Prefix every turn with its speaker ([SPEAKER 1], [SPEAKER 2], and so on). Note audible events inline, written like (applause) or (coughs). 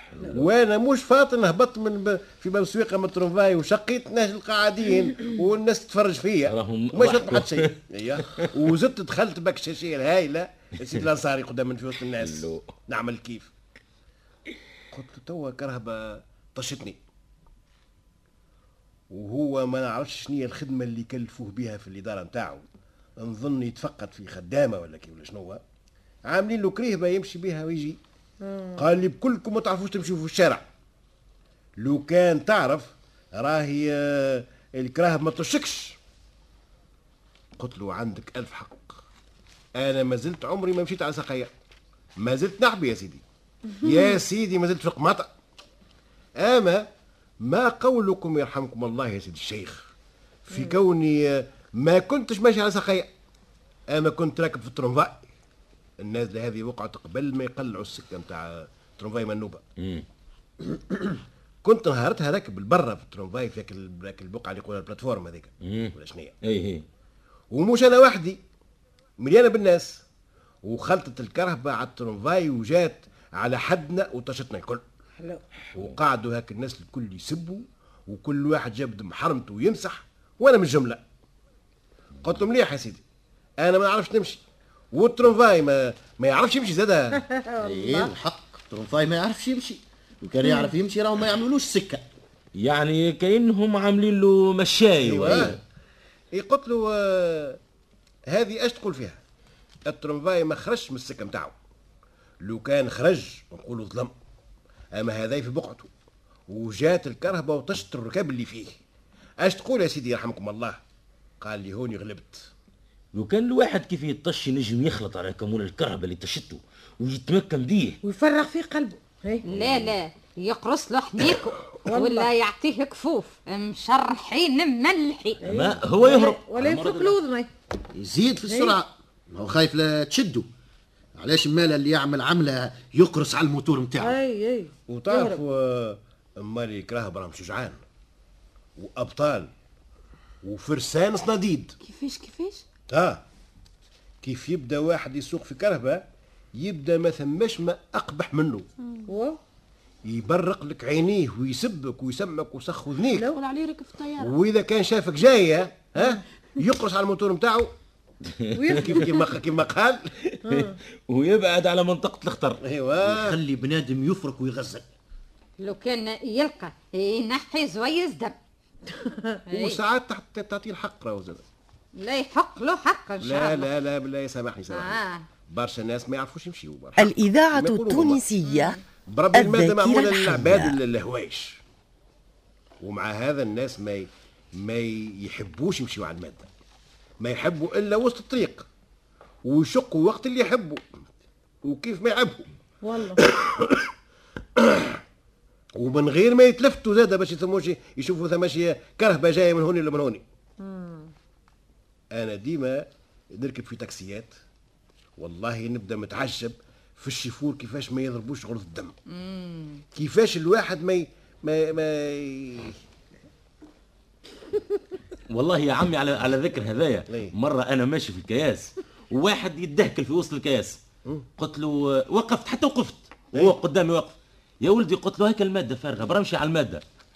[SPEAKER 1] وانا مش فاطن هبطت من ب... في باب سويقه من الترنفاي وشقيت ناس القاعدين والناس تتفرج فيا
[SPEAKER 2] راهم
[SPEAKER 1] ما شفت
[SPEAKER 2] ضحكوا.
[SPEAKER 1] حد شيء إيه. وزدت دخلت بك الشاشيه الهايله سيدي الانصاري قدام في وسط الناس
[SPEAKER 2] لو.
[SPEAKER 1] نعمل كيف قلت له توا كرهبه طشتني وهو ما نعرفش شنو هي الخدمه اللي كلفوه بها في الاداره نتاعو نظن يتفقد في خدامه ولا كيف ولا شنو هو. عاملين له كرهبه يمشي بها ويجي قال لي بكلكم ما تعرفوش تمشوا في الشارع لو كان تعرف راهي آه، الكراهب ما تشكش قلت له عندك ألف حق أنا ما زلت عمري ما مشيت على ساقية ما زلت نحبي يا سيدي يا سيدي ما زلت في قمطة أما ما قولكم يرحمكم الله يا سيدي الشيخ في كوني آه، ما كنتش ماشي على ساقية أما كنت راكب في الترنفاي النازلة هذه وقعت قبل ما يقلعوا السكة نتاع ترنفاي منوبة كنت نهارتها راكب البرة في الترنفاي في هاك ال- هاك البقعة اللي يقولها البلاتفورم هذيك ولا شنية
[SPEAKER 2] اي اي
[SPEAKER 1] ومش انا وحدي مليانه بالناس وخلطت الكرهبه على الترنفاي وجات على حدنا وطشتنا الكل وقعدوا هاك الناس الكل يسبوا وكل واحد جاب محرمته ويمسح وانا من الجمله قلت له مليح يا سيدي انا ما نعرفش نمشي والترنفاي ما ما يعرفش يمشي زاد
[SPEAKER 3] ايه الحق ترونفاي ما يعرفش يمشي وكان يعرف يمشي راهو ما يعملولوش سكه
[SPEAKER 2] يعني كانهم عاملين له مشاي
[SPEAKER 1] أيوة.
[SPEAKER 3] أيوة.
[SPEAKER 2] إيه. ولا-
[SPEAKER 1] اي قلت له آه، هذه اش تقول فيها الترنفاي ما خرجش من السكه نتاعو لو كان خرج نقولوا ظلم اما هذا في بقعته وجات الكرهبه وطشت الركاب اللي فيه اش تقول يا سيدي يرحمكم الله قال لي هوني غلبت
[SPEAKER 2] لو كان الواحد كيف يطش ينجم يخلط على كمون الكرهبة اللي طشته ويتمكن بيه
[SPEAKER 4] ويفرغ في قلبه هي
[SPEAKER 5] لا لا يقرص له حنيكو ولا يعطيه كفوف مشرحين ملحي
[SPEAKER 2] ما هو يهرب
[SPEAKER 4] ولا يفك له اذني
[SPEAKER 3] يزيد في السرعه هو خايف لا تشده علاش مالا اللي يعمل عمله يقرص على الموتور نتاعه
[SPEAKER 4] اي اي
[SPEAKER 1] وتعرفوا آه، امال الكرهبه راهم شجعان وابطال وفرسان صناديد
[SPEAKER 6] كيفاش كيفاش
[SPEAKER 1] اه كيف يبدا واحد يسوق في كرهبه يبدا ما ثماش ما اقبح منه
[SPEAKER 4] و-
[SPEAKER 1] يبرق لك عينيه ويسبك ويسمك وسخ
[SPEAKER 6] لا
[SPEAKER 1] وذنيك
[SPEAKER 6] ولا عليه ركب الطياره
[SPEAKER 1] واذا كان شافك جايه ها يقرص على الموتور نتاعو
[SPEAKER 4] ويركب
[SPEAKER 1] كيف كيما كيما
[SPEAKER 4] (laughs)
[SPEAKER 1] قال
[SPEAKER 2] ويبعد على منطقة الخطر
[SPEAKER 1] ايوا
[SPEAKER 3] خلي
[SPEAKER 1] آه،
[SPEAKER 3] بنادم يفرك ويغزل
[SPEAKER 6] (laughs)
[SPEAKER 5] لو كان يلقى ينحي زويز دم
[SPEAKER 1] وساعات تحت- تعطيه الحق راهو زاد
[SPEAKER 5] لا يحق له حق ان شاء
[SPEAKER 1] لا
[SPEAKER 5] الله
[SPEAKER 1] لا لا بالله سامحني سامحني
[SPEAKER 5] آه.
[SPEAKER 1] برشا ناس ما يعرفوش يمشيوا برشا.
[SPEAKER 7] الإذاعة
[SPEAKER 1] ما يقولوا هما.
[SPEAKER 7] التونسية
[SPEAKER 1] بربي المادة معمولة
[SPEAKER 7] الذاكرة
[SPEAKER 1] للعباد
[SPEAKER 7] الحية.
[SPEAKER 1] اللي الهوايش ومع هذا الناس ما ي... ما يحبوش يمشيوا على المادة ما يحبوا إلا وسط الطريق ويشقوا وقت اللي يحبوا وكيف ما يحبوا
[SPEAKER 4] والله
[SPEAKER 1] (coughs) ومن غير ما يتلفتوا زاده باش يسموش يشوفوا ثماشي كرهبه جايه من هوني ولا من هوني انا ديما نركب في تاكسيات والله نبدا متعجب في الشيفور كيفاش ما يضربوش غلط الدم كيفاش الواحد ما ي... ما ما ي-
[SPEAKER 2] والله يا عمي على على ذكر هذايا
[SPEAKER 1] ليه؟
[SPEAKER 2] مره انا ماشي في الكياس وواحد يتدهكل في وسط الكياس قلت له آه، وقفت حتى وقفت هو قدامي واقف يا ولدي قلت له هيك الماده فارغه برمشي على (laughs) الماده